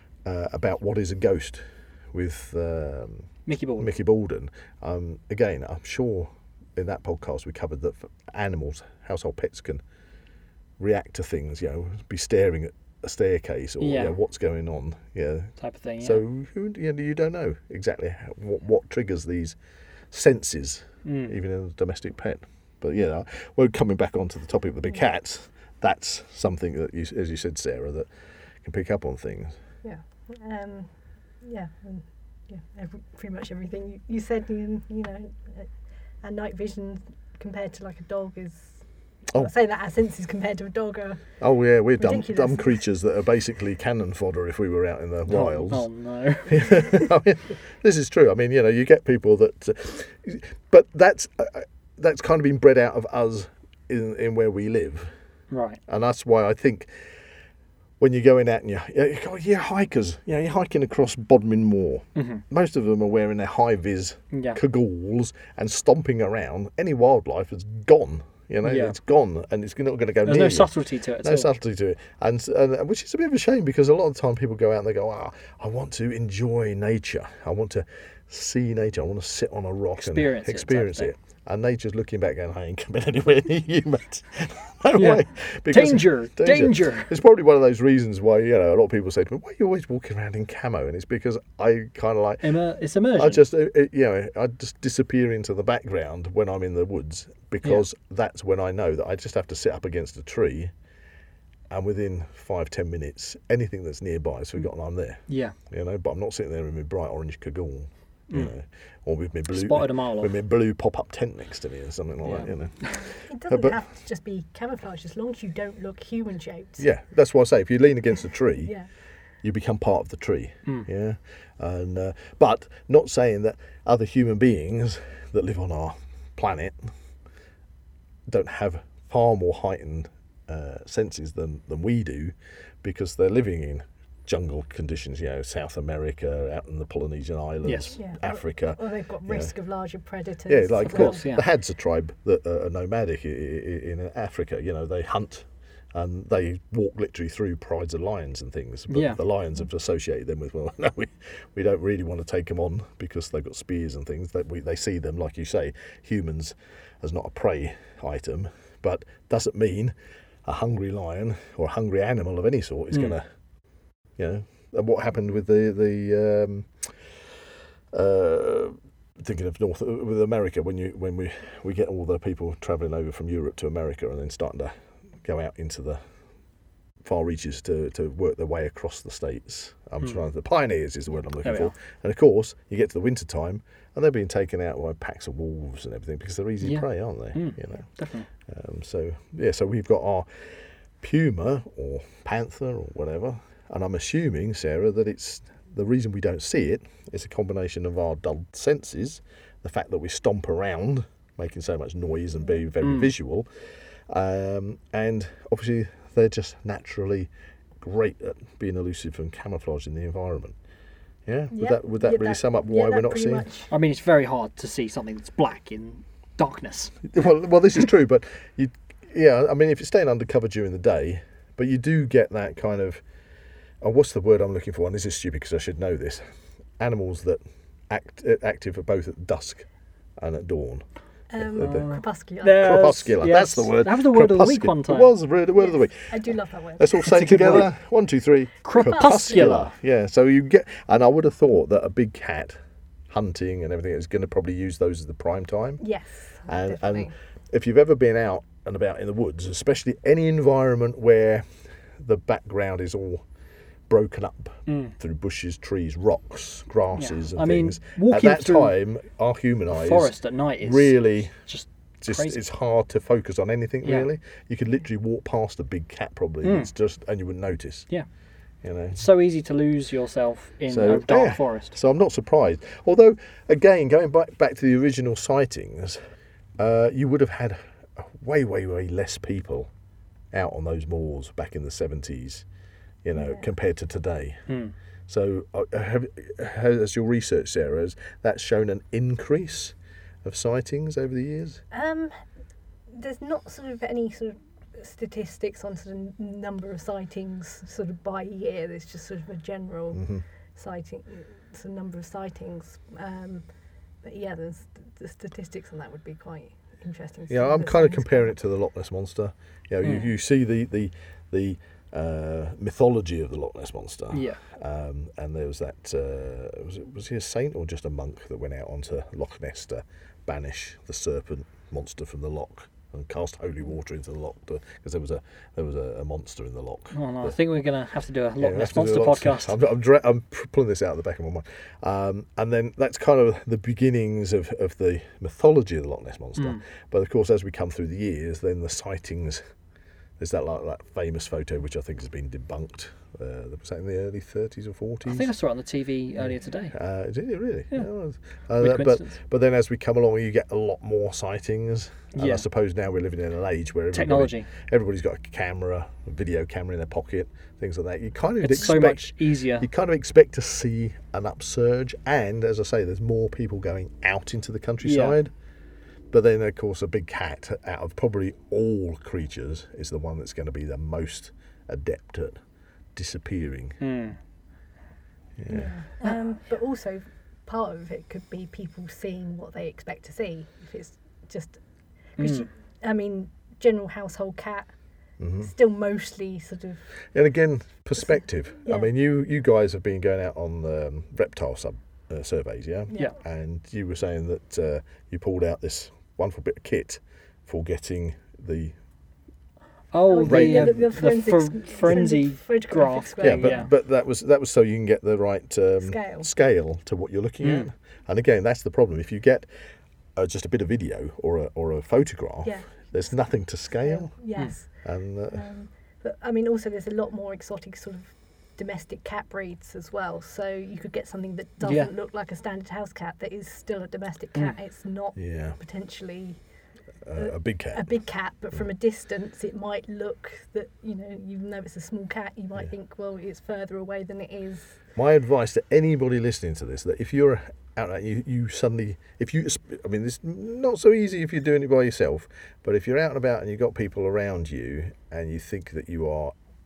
uh, about what is a ghost with um, Mickey Ball. Mickey Baldwin. Um, again, I'm sure in that podcast we covered that f- animals, household pets, can react to things. You know, be staring at a staircase or Yeah. you know, what's going on. Yeah. type of thing. Yeah. So who, you, know, you don't know exactly how, what, what triggers these senses, even in a domestic pet. But yeah, well, coming back onto the topic of the big cats, that's something that, you, as you said, Sarah, that can pick up on things. Yeah. Um, yeah. And yeah. Every, pretty much everything you, uh, you said, Ian, you know, a, a night vision compared to like a dog is Oh. I'm saying that as since is compared to a dog. uh, Or, Oh yeah, we're dumb, Ridiculous. dumb creatures that are basically cannon fodder if we were out in the wilds. Oh, oh no. I mean, this is true. I mean, you know, you get people that, uh, but that's uh, uh, that's kind of been bred out of us in in where we live, right. and that's why I think when you're going out and you're, you're, you're- you're hikers, you know, you're hiking across Bodmin Moor. Most of them are wearing their high vis Mm-hmm. Yeah. cagoules and stomping around. Any wildlife is gone. You know, Yeah. it's gone, and it's not going to go There's near no you subtlety to it at no all. subtlety to it, and, and uh, which is a bit of a shame because a lot of the time people go out and they go, "Ah, I want to enjoy nature. I want to see nature. I want to sit on a rock Experience it, and experience type it." thing. And nature's looking back, going, "I ain't coming anywhere near you, mate. no Yeah. way. Because- Danger, danger. It's probably one of those reasons why you know a lot of people say to me, "Why are you always walking around in camo?" And it's because I kind of like Immer- it's immersion. I just, uh, uh, you know, I just disappear into the background when I'm in the woods because that's when I know that I just have to sit up against a tree, and within five ten minutes, anything that's nearby is forgotten I'm there. yeah. You know, but I'm not sitting there in my bright orange cagoule, you know, or with my blue Spotted a mile off. with my blue pop up tent next to me or something like that. Yeah. You know, it doesn't but- have to just be camouflage as long as you don't look human shaped. yeah, that's why I say if you lean against a tree, Yeah. you become part of the tree. Yeah, and uh, but not saying that other human beings that live on our planet don't have far more heightened uh, senses than than we do, because they're living in jungle conditions. You know, South America, out in the Polynesian islands, Yes. Yeah. Africa. Or they've got Yeah. risk of larger predators. Yeah, like of Of course, course, yeah. the Hadza tribe that are nomadic i- i- in Africa. You know, they hunt and they walk literally through prides of lions and things. But Yeah. the lions have associated them with well, no, we, we don't really want to take them on because they've got spears and things. That we they see them like you say, humans as not a prey item, but doesn't mean a hungry lion or a hungry animal of any sort Hmm. is going to, you know. And what happened with the the um, uh, thinking of North uh, with America when you when we we get all the people travelling over from Europe to America and then starting to go out into the far reaches to, to work their way across the states. I'm trying the pioneers is the word I'm looking Hmm. There we for. are. And of course, you get to the winter time and they're being taken out by packs of wolves and everything because they're easy Yeah. Hmm. prey, aren't they? You know. Definitely. Um, so yeah, so we've got our puma or panther or whatever, and I'm assuming Sarah that it's the reason we don't see it is a combination of our dulled senses, the fact that we stomp around, making so much noise and being very Hmm. visual, um, and obviously they're just naturally great at being elusive and camouflaging the environment. Yeah, would Yeah. that would that Yeah, really sum up yeah, why that we're not pretty seeing? much- I mean, it's very hard to see something that's black in darkness. well, well, this is true, but you, yeah, I mean, if you're staying undercover during the day, but you do get that kind of, oh, what's the word I'm looking for? And this is stupid because I should know this. Animals that act uh, active at both at dusk and at dawn. Um, They're- they're crepuscular. Yes, Crepuscular. That's the yes. word. That was the word of the week Crepuscular. one time. It was the word, the word of the week. I do love that word. Let's all say a it good word. together. One, two, three. Crepuscular. Yeah. So you get, and I would have thought that a big cat hunting and everything is going to probably use those as the prime time Yes. and, definitely. and if you've ever been out and about in the woods, especially any environment where the background is all broken up through bushes, trees, rocks, grasses, Mm. I and mean, things, at walking that through time, our human eyes Forest at night is really just just crazy. it's hard to focus on anything Yeah. Mm. really. You could literally walk past a big cat probably. and It's just and you wouldn't notice. yeah. You know. It's so easy to lose yourself in a dark yeah. forest. So I'm not surprised. Although, again, going back back to the original sightings, uh, you would have had way, way, way less people out on those moors back in the 70s, you know, compared to today. Hmm. So, uh, have, has your research, Sarah, has that shown an increase of sightings over the years? Um, there's not sort of any sort of statistics on sort of number of sightings sort of by year. There's just sort of a general Mm-hmm. sighting, sort of number of sightings. Um, but yeah, there's the statistics on that would be quite interesting. to Yeah, see I'm what kind of things- comparing it to the Loch Ness monster. You know, Hmm. you, you see the the the uh, mythology of the Loch Ness monster. Yeah. Um, and there was that uh, was it, was he a saint or just a monk that went out onto Loch Ness to banish the serpent monster from the loch? and cast holy water into the loch because there was a there was a, a monster in the loch. Oh no, I think we're gonna have to do a Yeah, Loch we Ness have to do Monster a lot of- podcast. I'm, I'm, dra- I'm p- pulling this out of the back of my mind. Um, and then that's kind of the beginnings of, of the mythology of the Loch Ness Monster. Hmm. But of course, as we come through the years, then the sightings. There's that like that famous photo which I think has been debunked. Uh, was that in the early 30s or 40s? I think I saw it on the TV earlier today. Uh, did it really? Yeah. Oh, Weird uh, but coincidence. but then as we come along, you get a lot more sightings. And Yeah. I suppose now we're living in an age where everybody, Technology. everybody's got a camera, a video camera in their pocket, things like that. You kind of It's so expect- much easier. You kind of expect to see an upsurge, and as I say, there's more people going out into the countryside. But then, of course, a big cat out of probably all creatures is the one that's going to be the most adept at disappearing. Um, but also, part of it could be people seeing what they expect to see. If it's just, cause you- I mean, general household cat, Mm-hmm. still mostly sort of And again, perspective. I Yeah. mean, you you guys have been going out on um, reptile sub uh, surveys, yeah? yeah. And you were saying that uh, you pulled out this wonderful bit of kit for getting the Oh, Oh, the, yeah, uh, the- the, the forensics- fr- forensic frenzy photographic graph. square, yeah, thing, but, yeah. but that was that was so you can get the right um, Scale. scale to what you're looking at. And again, that's the problem. If you get uh, just a bit of video or a, or a photograph, Yeah. there's nothing to scale. yes. And uh, Um, but I mean, also there's a lot more exotic sort of domestic cat breeds as well. So you could get something that doesn't Yeah. look like a standard house cat that is still a domestic cat. It's not yeah, potentially uh, a, a big cat. a big cat, but from a distance it might look that you know you know it's a small cat. You might think, well, it's further away than it is. My advice to anybody listening to this that if you're out and you, you suddenly if you I mean it's not so easy if you're doing it by yourself, but if you're out and about and you've got people around you and you think that you are